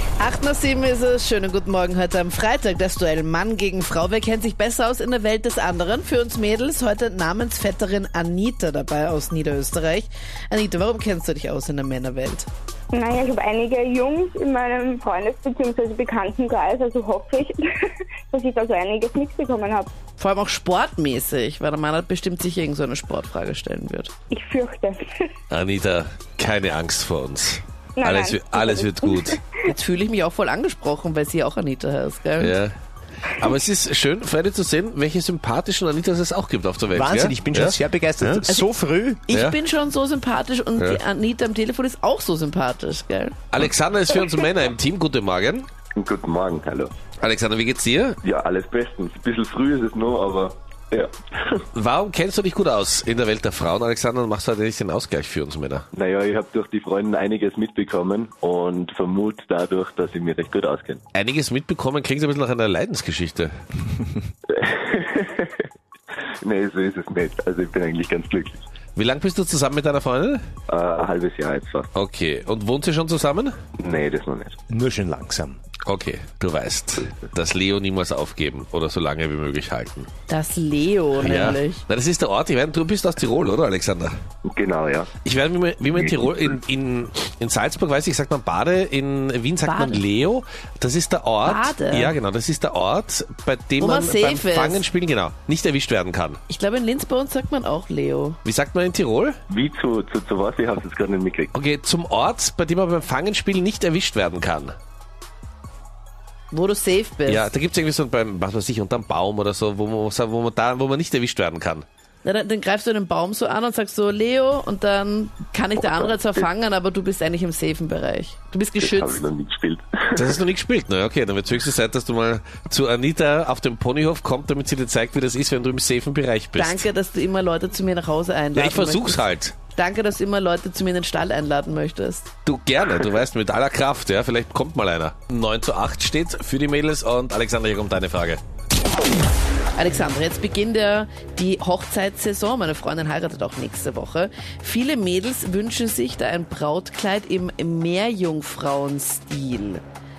8 nach 7 ist es. Schönen guten Morgen heute am Freitag. Das Duell Mann gegen Frau. Wer kennt sich besser aus in der Welt des anderen? Für uns Mädels heute Namensvetterin Anita dabei aus Niederösterreich. Anita, warum kennst du dich aus in der Männerwelt? Naja, ich habe einige Jungs in meinem Freundes- bzw. Bekanntenkreis, also hoffe ich, dass ich da so einiges mitbekommen habe. Vor allem auch sportmäßig, weil der Mann hat bestimmt sich irgendeine so eine Sportfrage stellen wird. Ich fürchte. Anita, keine Angst vor uns. Nein, alles, nein. wi- alles wird gut. Jetzt fühle ich mich auch voll angesprochen, weil sie auch Anita heißt, gell? Ja. Aber es ist schön, Freunde, zu sehen, welche sympathischen Anitas es auch gibt auf der Welt. ja? Wahnsinn, ich bin schon ja? sehr begeistert. so früh? Ich Ja. bin schon so sympathisch und Ja. die Anita am Telefon ist auch so sympathisch, gell? Alexander ist für uns Männer im Team. Guten Morgen. Guten Morgen, hallo. Alexander, wie geht's dir? Ja, alles bestens. Ein bisschen früh ist es noch, aber ja. Warum kennst du dich gut aus in der Welt der Frauen, Alexander, und machst heute nicht den Ausgleich für uns Männer? Naja, ich habe durch die Freundin einiges mitbekommen und vermute dadurch, dass ich mich recht gut auskenne. Einiges mitbekommen klingt ein bisschen nach einer Leidensgeschichte. Nee, so ist es nicht. Also ich bin eigentlich ganz glücklich. Wie lang bist du zusammen mit deiner Freundin? Äh, ein halbes Jahr jetzt fast. Okay. Und wohnt ihr schon zusammen? Nee, das noch nicht. Nur schön langsam. Okay. Du weißt, dass Leo niemals aufgeben oder so lange wie möglich halten. Das Leo nämlich. Na, das ist der Ort. Ich meine, du bist aus Tirol, oder, Alexander? Genau, ja. Ich werde, wie man, wie man in Tirol, in, in, in Salzburg weiß ich, sagt man Bade, in Wien sagt man Bade. Leo. Das ist der Ort. Bade. Ja, genau, das ist der Ort, bei dem Wo man man, safe beim ist. Fangen spielen, genau, nicht erwischt werden kann. Ich glaube, in Linz bei uns sagt man auch Leo. Wie sagt man in Tirol? Wie zu, zu, zu was? Ich habe es gerade nicht mitgekriegt. Okay, zum Ort, bei dem man beim Fangenspiel nicht erwischt werden kann. Wo du safe bist. Ja, da gibt es irgendwie so ein- beim, was weiß ich, unterm Baum oder so, wo man, wo man da, wo man nicht erwischt werden kann. Na, dann, dann greifst du den Baum so an und sagst so, Leo, und dann kann ich der andere zwar fangen, aber du bist eigentlich im safen Bereich. Du bist Habe ich geschützt. noch nicht gespielt. Das hast du nicht gespielt, ne? Okay, dann wird höchste Zeit, dass du mal zu Anita auf dem Ponyhof kommst, damit sie dir zeigt, wie das ist, wenn du im safen Bereich bist. Danke, dass du immer Leute zu mir nach Hause einladen Ja, ich versuch's möchtest. halt. Danke, dass du immer Leute zu mir in den Stall einladen möchtest. Du gerne, du weißt, mit aller Kraft, ja, vielleicht kommt mal einer. 9 zu 8 steht für die Mädels und Alexander, hier kommt deine Frage. Alexandra, jetzt beginnt ja die Hochzeitssaison. Meine Freundin heiratet auch nächste Woche. Viele Mädels wünschen sich da ein Brautkleid im Meerjungfrauenstil.